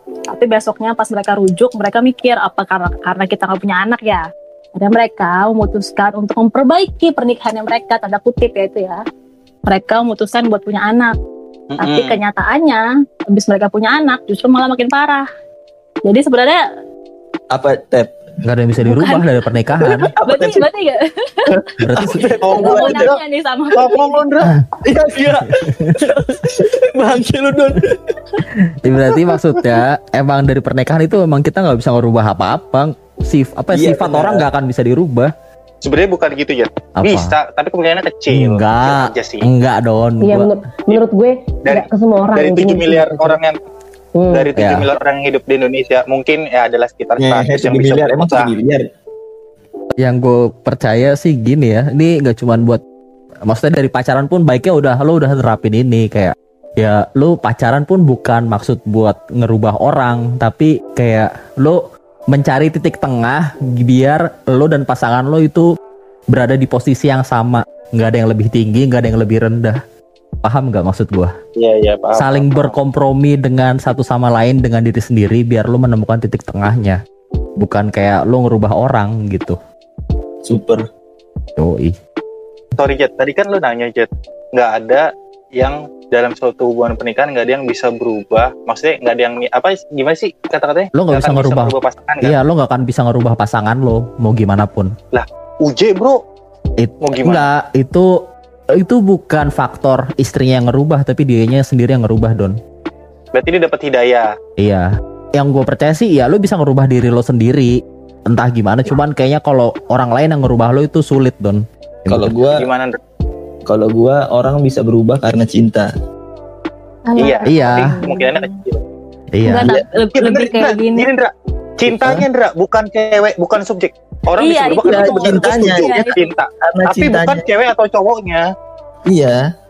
Tapi besoknya pas mereka rujuk, mereka mikir apa karena karena kita nggak punya anak ya. Ada mereka memutuskan untuk memperbaiki pernikahannya mereka tanda kutip ya itu ya. Mereka memutuskan buat punya anak. Tapi kenyataannya habis mereka punya anak justru malah makin parah. Jadi sebenarnya Apa tep? Nggak ada yang bisa dirubah dari pernikahan. berarti berarti gak Berarti Oh, gue mau gua- nanya nih sama Ngomong lu, Ndra. Iya iya. Bangke lu don. Ya, berarti maksudnya emang dari pernikahan itu emang kita nggak bisa ngerubah apa-apa. Sif apa Iya, sifat orang nggak akan bisa dirubah. Sebenarnya bukan gitu ya. Apa? Bisa, tapi kemungkinannya kecil. Enggak. Kecil sih. Enggak don. Iya Gua- menurut menurut gue Dari- ke semua orang. Dari intinya 7 gitu. miliar orang yang Hmm. dari 7 Ya. miliar orang yang hidup di Indonesia, mungkin ya adalah sekitar 100 Ngehe yang 7 bisa miliar emang berubah. 7 miliar. yang gue percaya sih gini ya ini nggak cuman buat maksudnya dari pacaran pun baiknya udah lo udah terapin ini kayak ya lo pacaran pun bukan maksud buat ngerubah orang tapi kayak lo mencari titik tengah biar lo dan pasangan lo itu berada di posisi yang sama nggak ada yang lebih tinggi nggak ada yang lebih rendah paham nggak maksud gua Iya, iya, paham. saling berkompromi dengan satu sama lain dengan diri sendiri biar lo menemukan titik tengahnya bukan kayak lo ngerubah orang gitu Super. Yoi. Sorry Jet, tadi kan lu nanya Jet, nggak ada yang dalam suatu hubungan pernikahan nggak ada yang bisa berubah. Maksudnya nggak ada yang apa gimana sih kata-katanya? Lo nggak bisa ngerubah. pasangan kan? Iya, lo nggak akan bisa ngerubah pasangan lo, mau gimana pun. Uje bro, It- mau gimana? Enggak, itu itu bukan faktor istrinya yang ngerubah, tapi dianya sendiri yang ngerubah, Don. Berarti dia dapat hidayah. Iya. Yang gue percaya sih, ya lo bisa ngerubah diri lo sendiri. Entah gimana, cuman kayaknya kalau orang lain yang ngerubah lo itu sulit, Don. Kalau gua Gimana? Kalau gua orang bisa berubah karena cinta. Iya. Iya. Kemungkinannya kecil. Iya. Enggak, tapi lebih, Iya, lebih bener, kayak Ndra. gini. Cintanya Ndra, bukan cewek, bukan subjek. Orang Iya, bisa berubah itu cintanya. Iya, cinta. Karena Tapi bukan cintanya. cewek atau cowoknya. Iya.